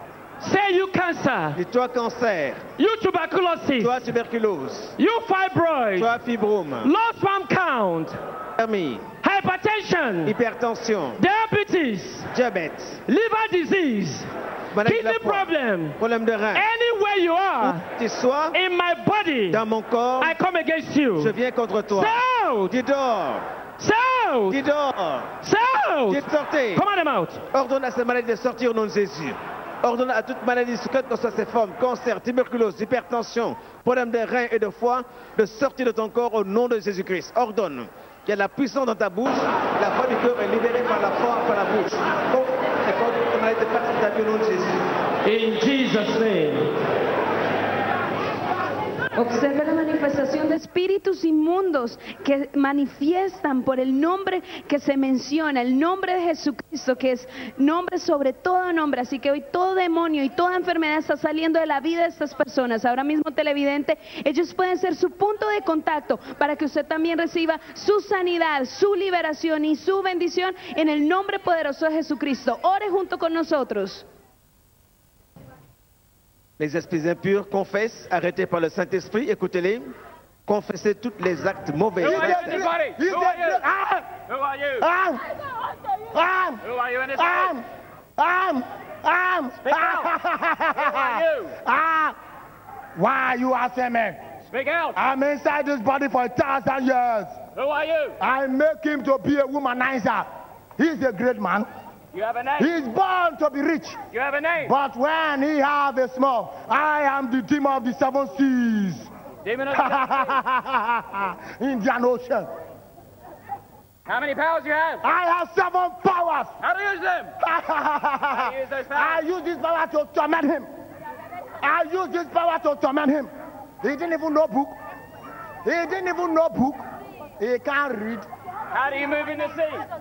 Say you cancer, Et toi cancer, you tuberculosis, toi tuberculose, you fibroid, toi fibrome, low sperm count, famille, hypertension, hypertension, diabetes, diabète, liver disease, maladie de la kidney peau, problem. problème de rein. Anywhere you are Tu sois in my body, dans mon corps, I come against je you. viens contre toi. Say out. Tu dors, Say out. tu dors, Say tu out. sortez. Command them out. Ordonne à cette maladie de sortir au nom de Jésus. Ordonne à toute maladie, quelle que soit ses formes, cancer, tuberculose, hypertension, problème de reins et de foie, de sortir de ton corps au nom de Jésus-Christ. Ordonne qu'il y ait de la puissance dans ta bouche, la voix du cœur est libérée par la foi, par la bouche. Donc, c'est comme cette maladie de partir de ta vie au nom de Jésus. In Jesus' name. Observa la manifestación de espíritus inmundos que manifiestan por el nombre que se menciona, el nombre de Jesucristo, que es nombre sobre todo nombre. Así que hoy todo demonio y toda enfermedad está saliendo de la vida de estas personas. Ahora mismo, televidente, ellos pueden ser su punto de contacto para que usted también reciba su sanidad, su liberación y su bendición en el nombre poderoso de Jesucristo. Ore junto con nosotros. Les esprits impurs confessent, arrêtés par le Saint-Esprit, écoutez-les, confessez tous les actes mauvais. Who are you? Actes- Anybody? Who are you? Who are you? I'm. I'm. Who are you in this I'm. I'm. I'm. Speak out. Who are you? I'm. Why you asking me? Speak out. I'm inside this body for a thousand years. Who are you? I make him to be a womanizer. He's a great man. You have a name. He's born to be rich. You have a name. But when he have a small, I am the demon of the seven seas. Demon of the devil. Indian Ocean. How many powers you have? I have seven powers. How to use them? I use those powers. use this power to torment him. I use this power to torment him. He didn't even know book. He didn't even know book. He can't read. How do you move in the sea?